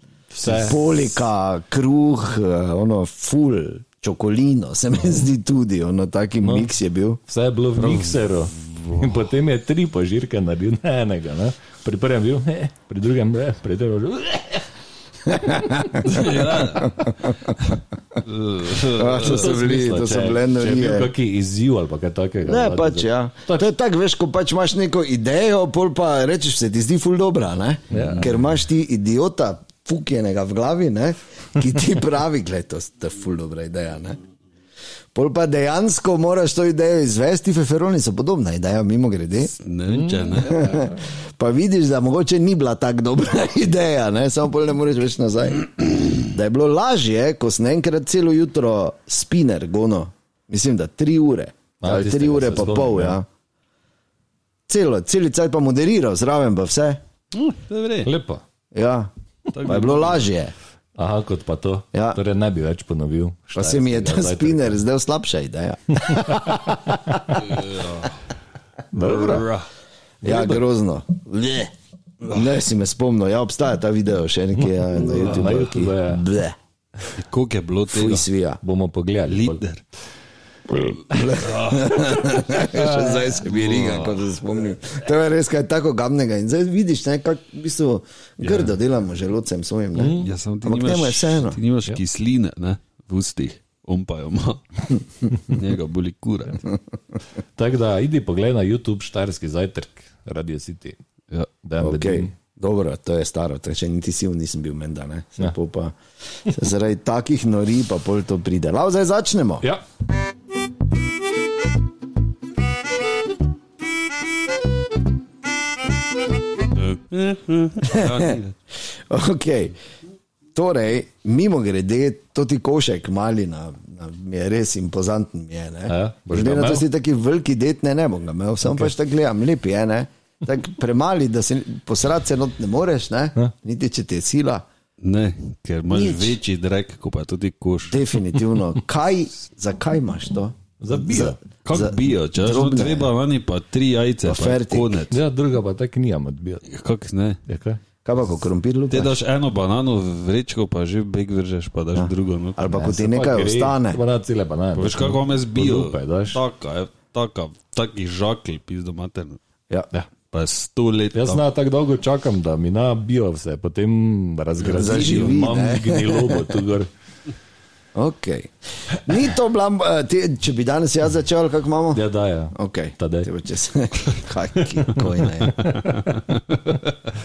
vse. polika, kruh, eh, ono, ful, čokolino, se mi zdi tudi, ono, taki no. miks je bil. Vse je bilo v mikseru. In potem je tri požirke naredil, ne enega. Ne? Pri prvem bil, eh, pri drugem ne, pri drugem že. Ja, to so bili, to so bile norije. Kaki izziv ali pa kaj takega. Ne, vladi pač za- ja. To je tako, veš, ko pač imaš neko idejo, pol pa rečeš, se ti zdi ful dobra, ne? Ja. Ker imaš ti idiota, fukjenega v glavi, ne? Ki ti pravi, gled, to to je ful dobra ideja, ne? Pol pa dejansko moraš to idejo izvesti, feferoni so podobna ideja, mimo grede. Ne vem, če ne. Pa vidiš, da mogoče ni bila tako dobra ideja, ne? samo pol ne moreš več nazaj. Da je bilo lažje, ko sem enkrat celo jutro spinner gono, mislim, da tri ure, A, ali tri tistega ure se pa spomnim, pol, ja. ja. Celo, celi cel pa moderiral, zraven pa vse. Hmm. Dobre. Lepo. Ja. Pa je bilo lažje. Aha, kot pa to. Ja. Torej ne bi več ponovil. Pa se mi je ta štajerskega zajtrka. spinner zdaj slabša ideja. Ja, Dobro. Ja, grozno. Ne. Ne si me spomnil, ja, obstaja ta video še nekje ja, na na YouTubu. ki- YouTubeu, ja. Ble, Koliko je bilo tega? fuj svija. Bomo pogledali. Lider. Še zdaj se mi riga, ko se spomnim. To je res kaj tako gamnega. In zdaj vidiš, ne, kako v bistvu grdo delamo želodcem svojim. Ne? Ja, samo ti Ampak njemu je nimaš, vseeno. ti nimaš kisline ne, v ustih, on pa jo ima. Njega boli kura. Tako da, idi pogled na YouTube štajerski zajtrk, Radio City. Ja. Da, Okay. Dobro, to je staro, to je še niti sil nisem bil menda. ne. Saj Ja. pol Pa, se zaradi takih nori pa pol to pride. Lav, zdaj začnemo. Ja. Okay. Torej, mimo grede, to ti košek mali na, na, mi je res impozanten. mi Je, ne. Ja, boš ga Glede na to, imel? da si taki veliki det, ne, ne bom ga imel, samo okay. pač tako gledam, lep je. Ne. Tak premali, da se posrati se not ne moreš, ne? niti če te je sila. Ne, ker imaš Nič. večji drek, kot pa tudi koš. Definitivno. Kaj, zakaj imaš to? Za bio. Kako bijo, no, če že drobne. treba, vani pa tri jajce, pa je Fertik. konec. ja, druga pa tako nijam odbijati. Kako ne? Ja, kaj? Kaj pa, ko krompir Ti lupi? daš eno banano v vrečko, pa že beg vržeš, pa daš ja. drugo. No. Ali pa ko ti Se pa nekaj gre, ostane. Pa na cele banane. Veš, kako vam je zbil? Podupaj daš. Taka, je, taka, taki žakli, pizdo materno. Ja. Ja. Pa je sto let. Jaz tam. na tako dolgo čakam, da mi nabijo vse, potem razgrazijo, Zaživi, imam ne. gnilobo tu gor. Okay. Ni to blam, eh, te, če bi danes jaz začel, kako imamo? Ja, da, ja. Okay. Tadej. Te bo čez- Kaj, ki kojne.